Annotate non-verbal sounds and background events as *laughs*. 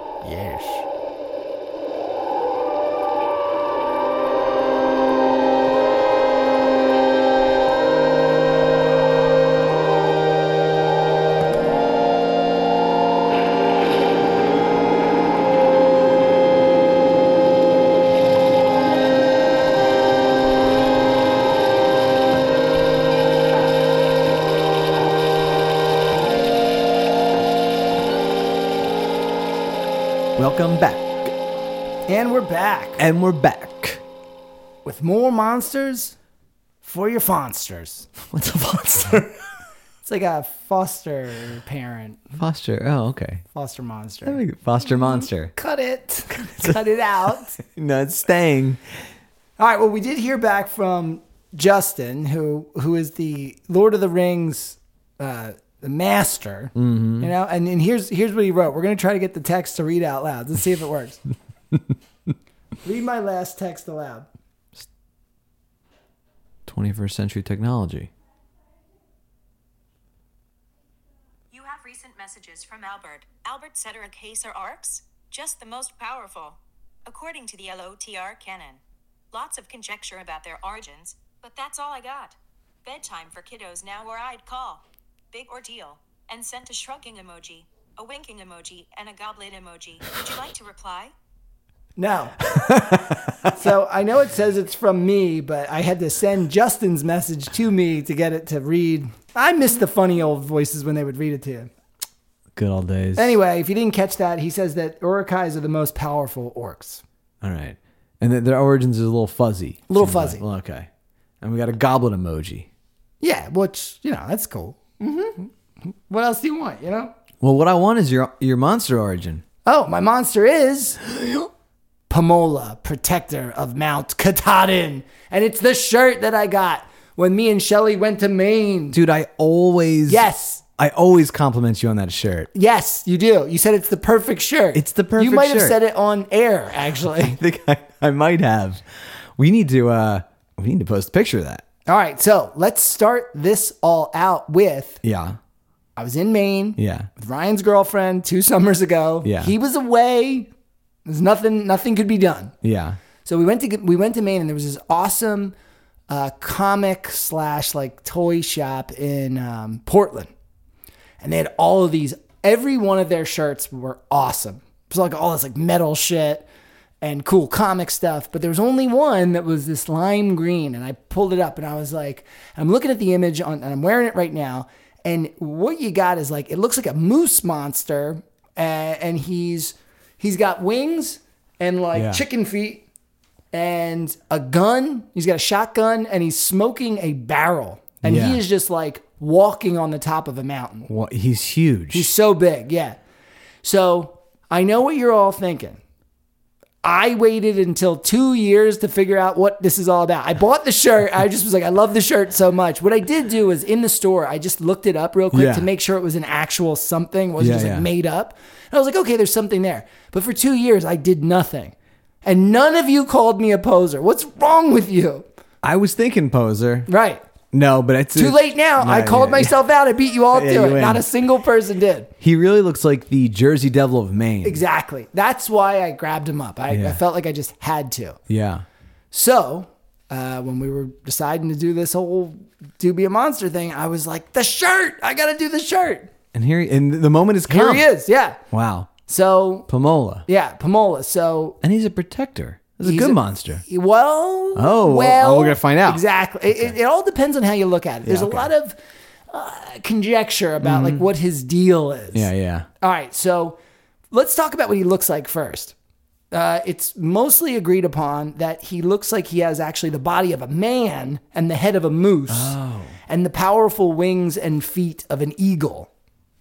Yes. Welcome back, And we're back and we're back. *laughs* with more monsters for your fonsters. What's a monster? It's like a foster parent, *laughs* Foster. Oh, okay. foster monster. Foster *laughs* monster. Cut it. *laughs* Cut it out. No, it's staying. *laughs* All right. Well, we did hear back from Justin, who who is the Lord of the Rings, uh, the master. You know, and, and here's here's what he wrote. We're gonna try to get the text to read out loud. Let's see if it *laughs* works. read my last text aloud. 21st century technology. You have recent messages from Albert. Albert Cedric Hacer ARCs? Just the most powerful. According to the LOTR canon. Lots of conjecture about their origins, but that's all I got. Bedtime for kiddos now where I'd call. Big ordeal. And sent a shrugging emoji, a winking emoji, and a goblet emoji. Would you like to reply? *laughs* No. so I know it says it's from me, but I had to send Justin's message to me to get it to read. I miss the funny old voices when they would read it to you. Good old days. Anyway, if you didn't catch that, he says that Urukais are the most powerful orcs. All right. And th- their origins is a little fuzzy. A little Seems like. fuzzy. Well, okay. And we got a goblet emoji. Yeah, which you know that's cool. Mm-hmm. What else do you want? You know? Well, what I want is your your monster origin. Oh, my monster is *gasps* Pomola, protector of Mount Katahdin, and it's the shirt that I got when me and Shelly went to Maine. Dude, I always Yes. I always compliment you on that shirt. *laughs* Yes, you do. You said it's the perfect shirt. It's the perfect You might have shirt. said it on air, actually. *laughs* I think I, I might have. We need to uh we need to post a picture of that. all right, so let's start this all out with Yeah. I was in Maine. Yeah. with Ryan's girlfriend two *laughs* summers ago. Yeah. he was away. There's nothing. Nothing could be done. Yeah. So we went to we went to Maine, and there was this awesome uh, comic slash like toy shop in um, Portland, and they had all of these. Every one of their shirts were awesome. It was like all this like metal shit and cool comic stuff, but there was only one that was this lime green, and I pulled it up, and I was like, I'm looking at the image on, and I'm wearing it right now, and what you got is like it looks like a moose monster, uh, and he's he's got wings and like Yeah. chicken feet and a gun. He's got a shotgun and he's smoking a barrel. And Yeah. he is just like walking on the top of a mountain. Well, he's huge. He's so big. Yeah. So I know what you're all thinking. I waited until two years to figure out what this is all about. I bought the shirt. I just was like, I love the shirt so much. What I did do is in the store, I just looked it up real quick Yeah. to make sure it was an actual something, It wasn't Yeah, just like yeah. made up. And I was like, okay, there's something there. But for two years, I did nothing. And none of you called me a poser. What's wrong with you? I was thinking poser. Right. No, but it's Too late now. I Yeah, called yeah, myself out. I beat you *laughs* all Yeah, to you it. win. Not a single person did. yeah. He really looks like the Jersey Devil of Maine. Exactly. That's why I grabbed him up. I, I Yeah. felt like I just had to. Yeah. So uh, when we were deciding to do this whole do be a monster thing, I was like, the shirt. I got to do the shirt. And here, he, and the moment is Here come. he is. Yeah. Wow, So Pomola, yeah, Pomola. So and he's a protector. He's, a He's good a- monster. Well, oh, well, we're gonna find out. Exactly. It- It, it all depends on how you look at it. There's okay. Mm-hmm. a lot of uh, conjecture about like what his deal is. Yeah, yeah. All right, so let's talk about what he looks like first. Uh, it's mostly agreed upon that he looks like he has actually the body of a man and the head of a moose Oh. and the powerful wings and feet of an eagle.